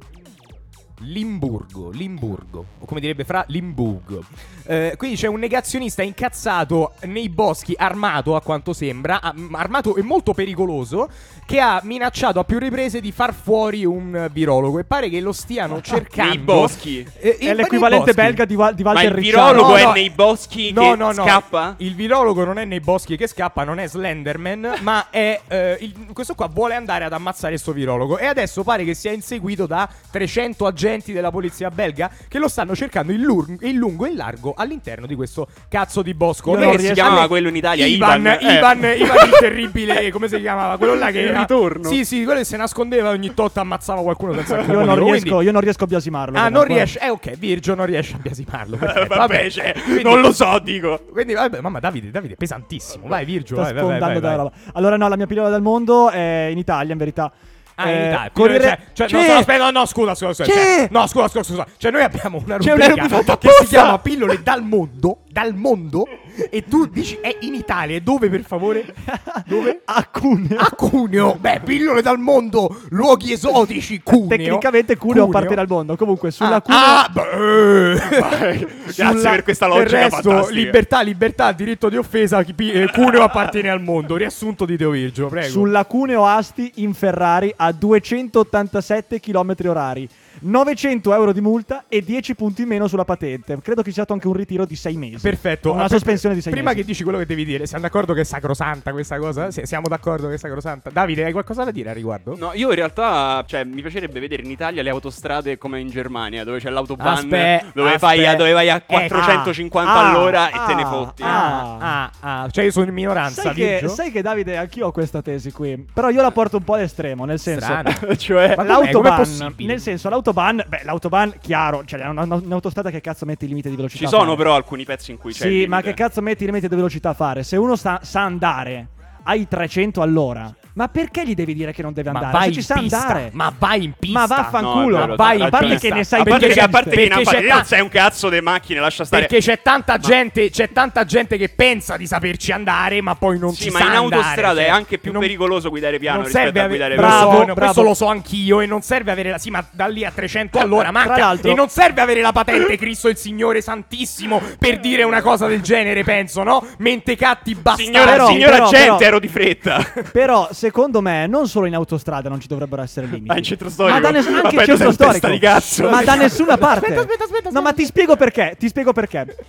Limburgo, Limburgo, o come direbbe fra Limburgo. Eh, quindi c'è un negazionista incazzato nei boschi, armato a quanto sembra, a- m- armato e molto pericoloso, che ha minacciato a più riprese di far fuori un eh, virologo. E pare che lo stiano cercando. Nei boschi. Eh, in- Ah, È l'equivalente nei boschi. belga di, Wa- di Ma Walter il Ricciardo. virologo No, è no. nei boschi No, che no, no. scappa? Il virologo non è nei boschi che scappa, non è Slenderman, ma è. eh, il- questo qua vuole andare ad ammazzare sto virologo. E adesso pare che sia inseguito da 300 agenti della polizia belga che lo stanno cercando in, lur- in lungo e in largo all'interno di questo cazzo di bosco. Com'è A me- che si a chiamava me- quello in Italia? Ivan, Ivan, eh. Ivan, Ivan il terribile, come si chiamava? Quello là che Il era- ritorno. Sì, sì, quello che se nascondeva ogni tot ammazzava qualcuno senza Io non, comunico, riesco, quindi- io non riesco a biasimarlo. Ah, però, non guarda. riesce. Eh, ok, Virgio non riesce a biasimarlo. perfetto, Vabbè, cioè, Quindi- non lo so, dico. quindi, vabbè, mamma, Davide, Davide, è pesantissimo. Vai, Virgio, Sto vai, vai, vai, sfondando vai, dalla vai. roba. Allora, no, la mia pillola del mondo è in Italia, in verità. Ah, in Eh, Italia. Corriere- Cioè, cioè, C'è- no, no, aspetta, no, no, scusa, scusa, scusa. Che? cioè, no, scusa, scusa, scusa. Cioè, noi abbiamo una C'è una rubrica che rubrica si apposta. chiama Pillole dal mondo, dal mondo e tu dici è in Italia, dove per favore? Dove? A Cuneo. A Cuneo, beh, pillole dal mondo, luoghi esotici, Cuneo. Tecnicamente Cuneo, parte dal mondo. Comunque Ah, sulla Cuneo... ah, beh, eh. Grazie per questa del logica resto, fantastica. libertà, libertà, diritto di offesa, chi pi- eh, Cuneo appartiene al mondo. Riassunto di Teo Virgio, prego. Sulla Cuneo Asti in Ferrari a 287 km orari, 900 euro di multa e 10 punti in meno sulla patente. Credo che sia stato anche un ritiro di 6 mesi. Perfetto. Una Ah, per- sospensione di 6 Prima mesi. che dici quello che devi dire, siamo d'accordo che è sacrosanta questa cosa? Sì, siamo d'accordo che è sacrosanta. Davide, hai qualcosa da dire al riguardo? No, io in realtà, cioè, mi piacerebbe vedere in Italia le autostrade come in Germania, dove c'è l'autobahn, Aspe- dove, fai a, aspe- dove vai a Ecco. 450 Ah, all'ora ah, e te ne fotti. Ah, ah, ah, cioè io sono in minoranza, Sai che, Virgio? sai che, Davide, anch'io ho questa tesi qui, però io la porto un po' all'estremo, nel senso... Strano. cioè, Ma com'è? Com'è L'autoban, possibile? nel senso, l'autobahn, beh, l'autobahn, chiaro, cioè è una- una- un'autostrada che cazzo mette il limite di velocità. ci a sono fare? però alcuni pezzi in cui c'è. il Sì, ma limite. che cazzo metti i limiti di velocità a fare? Se uno sa, sa andare ai 300 all'ora, ma perché gli devi dire che non deve andare? Se ci sa andare. Ma vai in pista. Ma No, vaffanculo, è vero, vai, c'hai a parte ragione. che ne sai A parte che, a parte che perché no, a parte c'è che non ta- sai un cazzo delle macchine, lascia stare. Perché c'è tanta gente, c'è tanta gente che pensa di saperci andare, ma poi non sì, ci ma sa in andare, autostrada cioè, è anche più non- pericoloso guidare piano non rispetto serve a ave- guidare Bravo, questo, veloce. no, bravo. questo lo so anch'io e non serve avere la sì ma da lì a 300 all'ora manca l'altro- e non serve avere la patente Cristo il Signore Santissimo per dire una cosa del genere penso no mentecatti bastardi Signora, Però- signora però- gente, però- ero di fretta. Però, secondo me, non solo in autostrada non ci dovrebbero essere limiti. Ah, in centro storico. Ma da ness- anche Vabbè, tu in sei centro un storico. testa di cazzo. Ma da nessuna parte. Aspetta, aspetta, aspetta, No, ma ti spiego perché. Ti spiego perché.